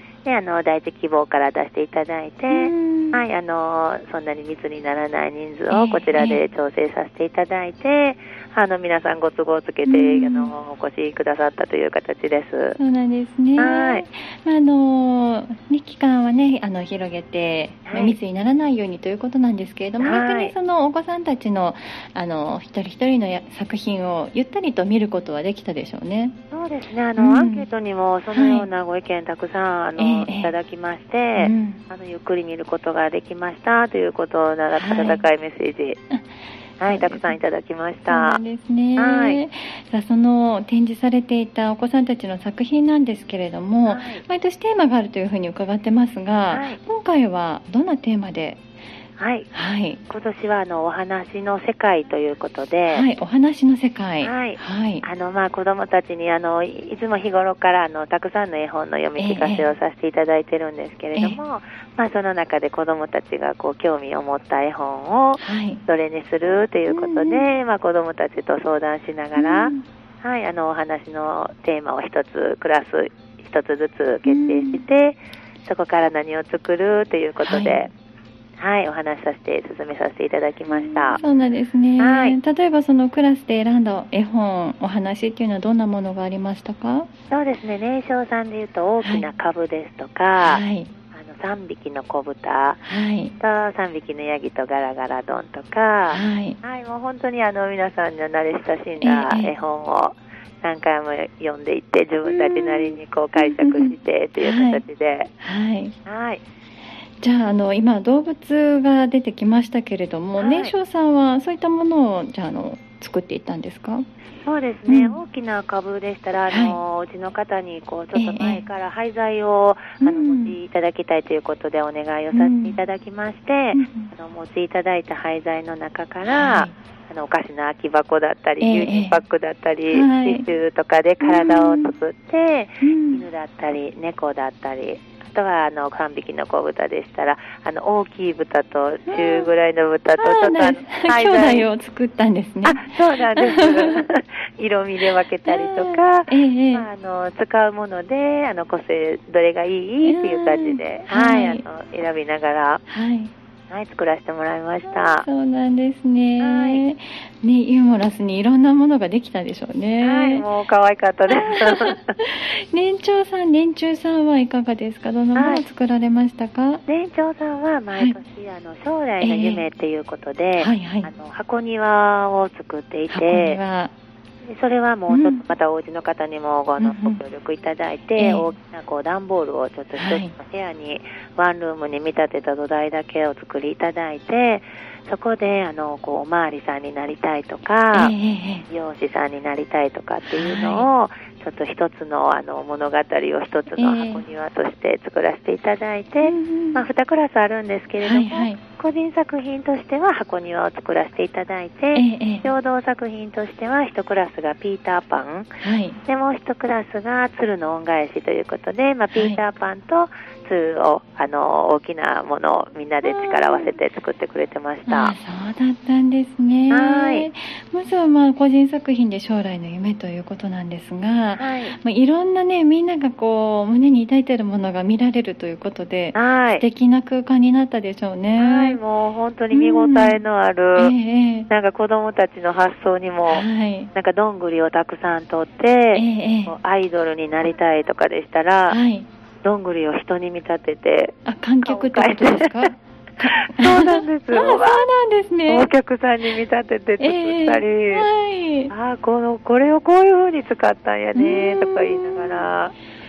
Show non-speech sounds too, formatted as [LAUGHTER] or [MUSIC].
であの第一希望から出していただいて、ええうんはい、あのそんなに密にならない人数ええをこちらえでえ調整させていただいて、あの皆さんご都合をつけて、うんあのお越しくださったという形です。そうなんですね。はいまああのね期間はねあの広げて、まあはい密にならないようにということなんですけれども、はい逆にそのお子さんたちのあの一人一人のや作品をゆったりと見ることはできたでしょうね。そうですね、あうの、んアンケートにもそのようなご意見たくさん、あの、ええいただきまして、うんあのゆっくり見ることができましたということをなはい温かいメッセージ、あはいそうですねたくさんいただきましそうなたん。ですね、はいさあその展示されていたお子さんたちの作品なんですけれども、はい毎年テーマがあるというふうに伺ってますが、はい今回はどんなテーマで、はい、はい今年はあのお話の世界ということで、はい、お話の世界、はいはいあのまあ子どもたちにあのいいつも日頃からあのたくさんの絵本の読み聞かせをさせていただいてるんですけれども、まあ、その中で子どもたちがこう興味を持った絵本をはい、どれにするということで、うんまあ、子どもたちと相談しながら、うんはい、あのお話のテーマを一つクラス一つずつ決定して、そこから何を作るということで、はい、お話しさせて進めさせていただきました。そうなんですね、はい例えばそのクラスで選んだ絵本お話っていうのはどんなものがありましたかそうですね、年少さんでいうと大きな株ですとか、はいあの3匹の子豚はいと3匹のヤギとガラガラドンとか、はいはい、もう本当にあの皆さんの慣れ親しんだええええ絵本を何回も読んでいって自分たちなりにこう解釈してという形で、はいはい、じゃああの今動物が出てきましたけれども、はい年少さんはそういったものをじゃああの作っていったんですかそうですね、うん大きな株でしたらあの、うちの方にこうちょっとええ前から廃材を、あうのんお持ちいただきたいということでお願いをさせていただきまして、うんあのお持ちいただいた廃材の中から、はあのお菓子の空き箱だったり、ええ牛乳パックだったり、テはいィッシュとかで体を作って、いうん犬だったり猫だったりあとはあの3匹の子豚でしたらあの大きい豚と中ぐらいの豚とちあょーっとなあんのか兄弟を作ったんですねあそうな [LAUGHS] んです色味で分けたりとかあ、ーええええまあ、あの使うものであの個性どれがいいっていう感じで、うんはいはいあの選びながら、はいはい、作らせてもらいました。そうなんですね。はね、ユーモラスにいろんなものができたでしょうね。はい、もう可愛かったです。年長さん、年中さんはいかがですかどのものを作られましたか、は年長さんは毎年、あの将来の夢っていうことで、い、はいはいあの箱庭を作ってい箱にて、は、それはもうちょっうんとまたお家の方にもご,、うんうごん協力いただいえて、え大きなこう段ボールをちょっと一つはいの部屋に、ワンルームに見立てた土台だけお作りいただいて、そこであのこうおまわりさんになりたいとか、えええ美容師さんになりたいとかっていうのを、ちょっと一つのあの物語を一つの箱庭として作らせていただいて、えうんまあ、2クラスあるんですけれどはも、いはい個人作品としては箱庭を作らせていただいえて、えええ共同作品としては1クラスがピーターパン、はい、でもう1クラスが鶴の恩返しということで、まはあ、いピーターパンと鶴を、あの大きなものをみんなで力を合わせて作ってくれてましあた。ーそうだったんですね。はいまずはまあ個人作品で将来の夢ということなんですが、はい、まあ、いろんなねみんながこう胸に抱いているものが見られるということで、は素い敵な空間になったでしょうね。はい、もう本当に見応えのある、ええなんか子供たちの発想にも、はい。なんかどんぐりをたくさん取っえて、えええこうアイドルになりたいとかでしたら、はい。どんぐりを人に見立てて、 [LAUGHS] あ、観客ってことですか顔を変えて [LAUGHS] そうなんで [LAUGHS] すあそうよ。なんですね。お客さんに見立てて作ったり、ええはい。ああこのこれをこういう風に使ったんやねとか言いながら、